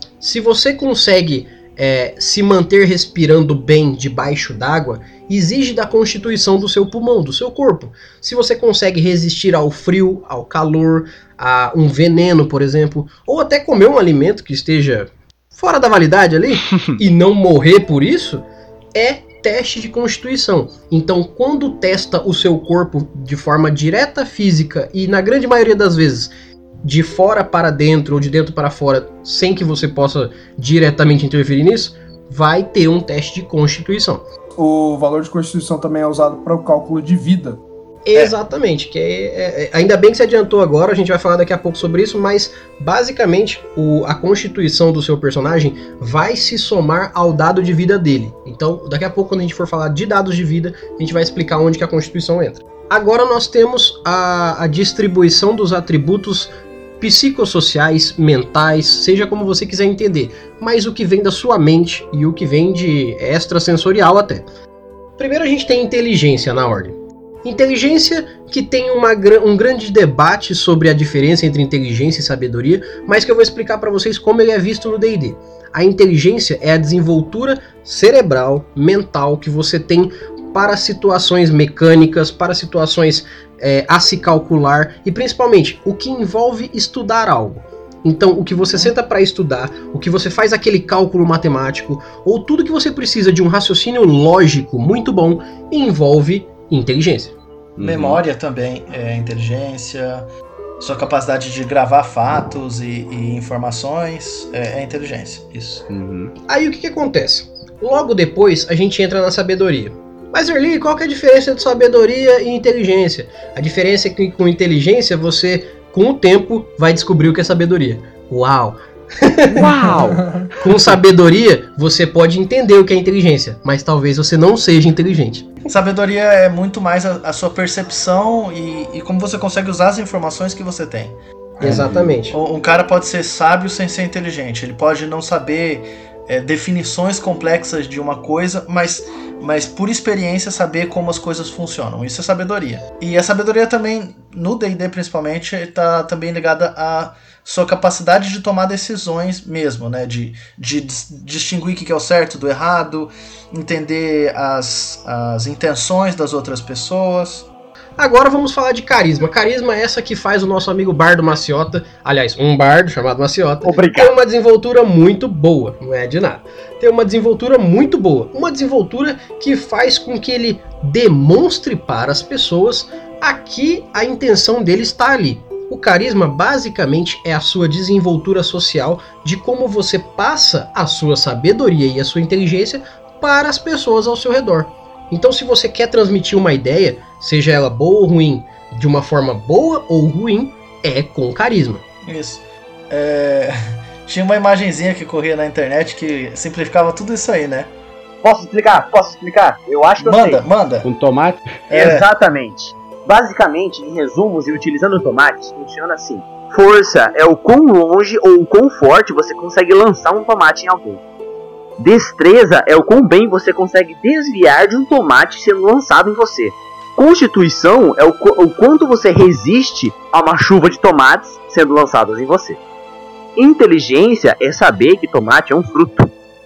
Se você consegue é, se manter respirando bem debaixo d'água, exige da constituição do seu pulmão, do seu corpo. Se você consegue resistir ao frio, ao calor, a um veneno, por exemplo, ou até comer um alimento que esteja fora da validade ali e não morrer por isso, é teste de constituição. Então, quando testa o seu corpo de forma direta física e na grande maioria das vezes de fora para dentro ou de dentro para fora, sem que você possa diretamente interferir nisso, vai ter um teste de constituição. O valor de constituição também é usado para o cálculo de vida. Exatamente, que é, é- ainda bem que você adiantou agora, a gente vai falar daqui a pouco sobre isso, mas basicamente o- a constituição do seu personagem vai se somar ao dado de vida dele. Então, daqui a pouco, quando a gente for falar de dados de vida, a gente vai explicar onde que a constituição entra. Agora nós temos a, a distribuição dos atributos psicossociais, mentais, seja como você quiser entender, mas o que vem da sua mente e o que vem de extrasensorial até. Primeiro a gente tem inteligência na ordem. Inteligência que tem uma um grande debate sobre a diferença entre inteligência e sabedoria, mas que eu vou explicar para vocês como ele é visto no D&D. A inteligência é a desenvoltura cerebral, mental que você tem para situações mecânicas, para situações é, a se calcular e principalmente o que envolve estudar algo. Então, o que você senta para estudar, o que você faz aquele cálculo matemático, ou tudo que você precisa de um raciocínio lógico muito bom, envolve inteligência. Uhum. Memória também é inteligência. Sua capacidade de gravar fatos e, e informações é, é inteligência. Isso. Uhum. Aí o que, que acontece? Logo depois a gente entra na sabedoria. Mas Erli, qual que é a diferença entre sabedoria e inteligência? A diferença é que com inteligência você, com o tempo, vai descobrir o que é sabedoria. Uau! Uau! Com sabedoria, você pode entender o que é inteligência, mas talvez você não seja inteligente. Sabedoria é muito mais a, a sua percepção e, e como você consegue usar as informações que você tem. Exatamente. Um um cara pode ser sábio sem ser inteligente. Ele pode não saber é, definições complexas de uma coisa, mas, mas por experiência saber como as coisas funcionam. Isso é sabedoria. E a sabedoria também, no D&D principalmente, está também ligada à sua capacidade de tomar decisões mesmo, né? De, de dis- distinguir o que é o certo do errado, entender as, as intenções das outras pessoas. Agora vamos falar de carisma. Carisma é essa que faz o nosso amigo Bardo Maciota, aliás, um bardo chamado Maciota, Obrigado. tem uma desenvoltura muito boa, não é de nada. Tem uma desenvoltura muito boa, uma desenvoltura que faz com que ele demonstre para as pessoas aqui a intenção dele está ali. O carisma basicamente é a sua desenvoltura social de como você passa a sua sabedoria e a sua inteligência para as pessoas ao seu redor. Então, se você quer transmitir uma ideia, seja ela boa ou ruim, de uma forma boa ou ruim, é com carisma. Isso. É, Tinha uma imagenzinha que corria na internet que simplificava tudo isso aí, né? Posso explicar? Posso explicar? Eu acho que eu Manda, sei. manda. Com tomate? É. Exatamente. Basicamente, em resumos e utilizando tomates, funciona assim. Força é o quão longe ou o quão forte você consegue lançar um tomate em alguém. Destreza é o quão bem você consegue desviar de um tomate sendo lançado em você. Constituição é o, o quanto você resiste a uma chuva de tomates sendo lançados em você. Inteligência é saber que tomate é um fruto.